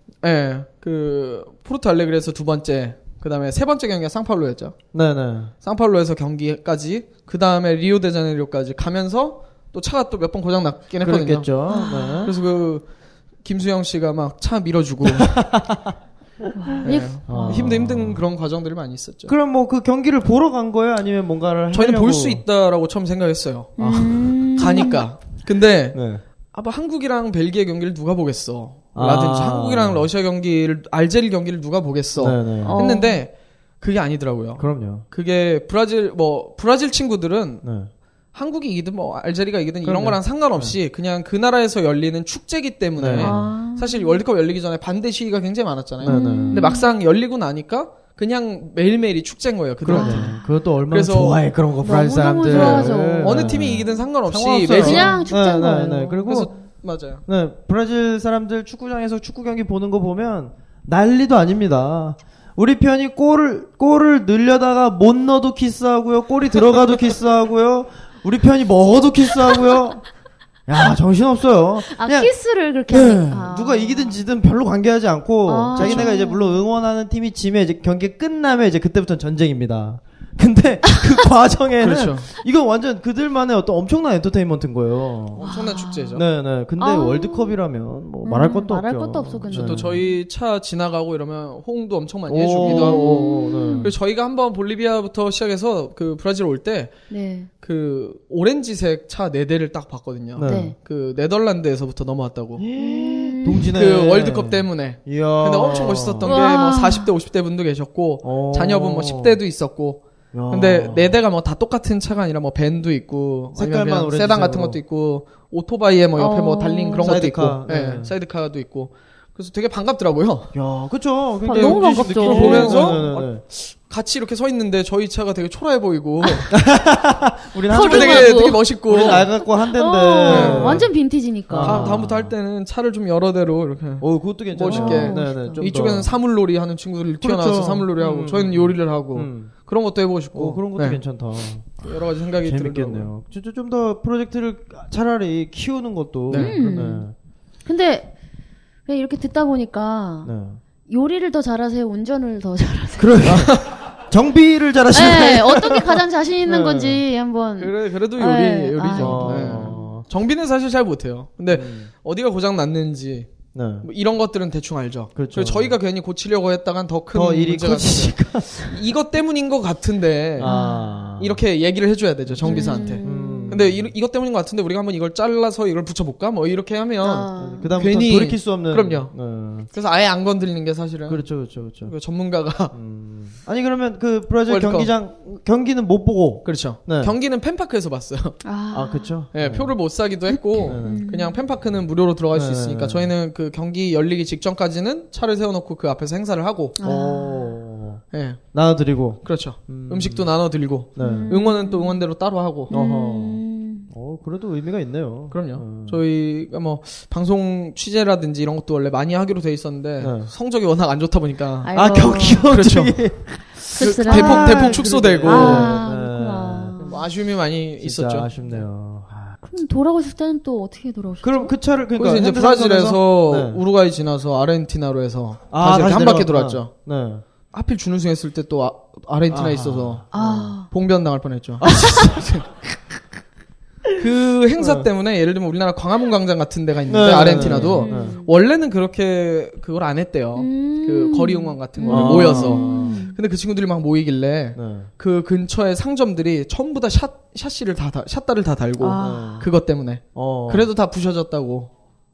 예, 그 포르투 알레그리에서 두 번째, 그 다음에 세 번째 경기가 상파울로였죠. 네네. 상파울로에서 경기까지, 그 다음에 리오데자네이로까지 가면서 또 차가 또 몇 번 고장 났긴 했거든요. 그랬겠죠. 네. 그래서 그 김수영 씨가 막 차 밀어주고 음. 예, 아. 힘든 힘든 그런 과정들이 많이 있었죠. 그럼 뭐 그 경기를 보러 간 거예요? 아니면 뭔가를 저희는 하려고? 볼 수 있다라고 처음 생각했어요. 아, 음. 가니까. 근데 네. 아, 뭐 한국이랑 벨기에 경기를 누가 보겠어? 아. 라든지 한국이랑 러시아 경기를 알제리 경기를 누가 보겠어? 네네. 어. 했는데 그게 아니더라고요. 그럼요. 그게 브라질 뭐 브라질 친구들은 네. 한국이 이기든 뭐 알제리가 이기든 이런 그럼요. 거랑 상관없이 그냥 그 나라에서 열리는 축제기 때문에 네. 아. 사실 월드컵 열리기 전에 반대 시위가 굉장히 많았잖아요. 네네. 근데 막상 열리고 나니까 그냥 매일매일이 축제인 거예요. 그들한 그러네. 테 그것도 얼마나 그래서 좋아해 그런 거 프랑스 너무너무 사람들. 좋아하죠. 네. 뭐 어느 팀이 이기든 상관없이 상관없어요. 매주 그냥 축제인 네, 네, 거예요. 네. 그리고 그래서 맞아요. 네, 브라질 사람들 축구장에서 축구 경기 보는 거 보면 난리도 아닙니다. 우리 편이 골을 골을 늘려다가 못 넣어도 키스하고요. 골이 들어가도 키스하고요. 우리 편이 먹어도 키스하고요. 야, 정신없어요. 아 그냥 키스를 그렇게 네, 하는- 아. 누가 이기든 지든 별로 관계하지 않고 아. 자기네가 이제 물론 응원하는 팀이 지면 이제 경기 끝나면 이제 그때부터는 전쟁입니다. 근데 그 과정에는 그렇죠. 이건 완전 그들만의 어떤 엄청난 엔터테인먼트인 거예요. 엄청난 축제죠. 아. 네네. 근데 아. 월드컵이라면 뭐 말할 음, 것도 말할 없죠. 것도 없어, 근데. 네. 또 저희 차 지나가고 이러면 호응도 엄청 많이 오, 해주기도 하고. 오, 네. 그리고 저희가 한번 볼리비아부터 시작해서 그 브라질 네. 올 때 그 오렌지색 차 네 대를 딱 봤거든요. 네. 예? 네. 그 네덜란드에서부터 넘어왔다고. 음. 동진의 그 월드컵 때문에. 이야. 근데 엄청 멋있었던 게 뭐 와. 40대 50대 분도 계셨고 오. 자녀분 뭐 10대도 있었고. 야. 근데 네 대가 뭐 다 똑같은 차가 아니라 뭐 밴도 있고 아. 아니면 색깔만 그냥 오렌지색으로. 세단 같은 것도 있고 오토바이에 뭐 옆에 어. 뭐 달린 그런 것도 사이드카. 있고 예, 네. 사이드카도 있고 그래서 되게 반갑더라고요. 야, 그쵸. 아, 너무 반갑죠. 느낌을 보면서 보면서 같이 이렇게 서 있는데 저희 차가 되게 초라해 보이고 우리 털- 되게 훌륭하고. 되게 멋있고 우리 나갖고 한 대인데. 아, 어, 완전 빈티지니까. 네. 아. 다음, 부터 할 때는 차를 좀 여러 대로 이렇게 오, 그것도 괜찮아. 멋있게. 음. 네네. 어, 좀 이쪽에는 더. 사물놀이 하는 친구들 튀어나와서 그렇죠. 사물놀이 하고 음. 저희는 요리를 하고 음. 그런 것도 해보고 싶고 오, 그런 것도 네, 괜찮다. 여러 가지 생각이 들더라고요. 재밌겠네요. 진짜 좀 더 프로젝트를 차라리 키우는 것도. 네. 음. 근데 그냥 이렇게 듣다 보니까 네. 네. 요리를 더 잘하세요, 운전을 더 잘하세요. 그래. 정비를 네, 잘하시네. 어떤 게 가장 자신 있는 그렇죠. 네. 건지 한번. 그래 그래도 요리 네, 요리죠. 아. 네. 어. 정비는 사실 잘 못해요. 근데 음. 어디가 고장 났는지 네. 뭐 이런 것들은 대충 알죠. 그렇죠. 그리고 저희가 괜히 고치려고 했다간 더 큰 더 일이 문제가 커지니까. 생겨요. 이것 때문인 것 같은데 아. 네. 이렇게 얘기를 해줘야 되죠 정비사한테. 음. 근데 이, 이것 때문인 것 같은데 우리가 한번 이걸 잘라서 이걸 붙여볼까? 뭐 이렇게 하면 아. 그다음부터 괜히- 돌이킬 수 없는. 그럼요. 네. 네. 그래서 아예 안 건드리는 게 사실은 그렇죠, 그렇죠, 그렇죠. 그 전문가가 아니 그러면 그 브라질 월드컵. 경기장 경기는 못 보고. 그렇죠. 네. 경기는 팬파크에서 봤어요. 아, 그렇죠. 예, 표를 못 사기도 했고 그냥 팬파크는 무료로 들어갈 수 네, 있으니까 네. 저희는 그 경기 열리기 직전까지는 차를 세워놓고 그 앞에서 행사를 하고 아. 오. 예, 어. 나눠드리고. 그렇죠. 음. 식도 나눠 드리고 네. 응원은 또 응원대로 따로 하고 어허. 어, 그래도 의미가 있네요. 그럼요. 음. 저희가 뭐 방송 취재라든지 이런 것도 원래 많이 하기로 돼 있었는데 네. 성적이 워낙 안 좋다 보니까 아이고, 아, 경기 그렇죠. 경기. 씁쓸하다. 대폭 대폭 축소되고 아, 네. 그렇구나. 뭐 아쉬움이 많이 진짜 있었죠. 아쉽네요. 아, 그럼 돌아오실 때는 또 어떻게 돌아오실 그럼 그 차를 그러니까 거기서 이제 핸드상선에서- 브라질에서 네. 우루과이 지나서 아르헨티나로 해서 아, 다시 이렇게 한 내려갔구나. 바퀴 돌았죠. 네. 하필 준우승 했을 때 또 아, 르헨티나에 아하. 있어서 아, 봉변 당할 뻔했죠. 그 행사 때문에 예를 들면 우리나라 광화문 광장 같은 데가 있는데 네, 네, 아르헨티나도 네, 네. 원래는 그렇게 그걸 안 했대요. 음. 그 거리 응원 같은 거를 아. 모여서. 근데 그 친구들이 막 모이길래 네. 그 근처의 상점들이 전부 다 샷, 샷시를 다, 다- 샷다를 다 달고 아. 그것 때문에 어. 그래도 다 부셔졌다고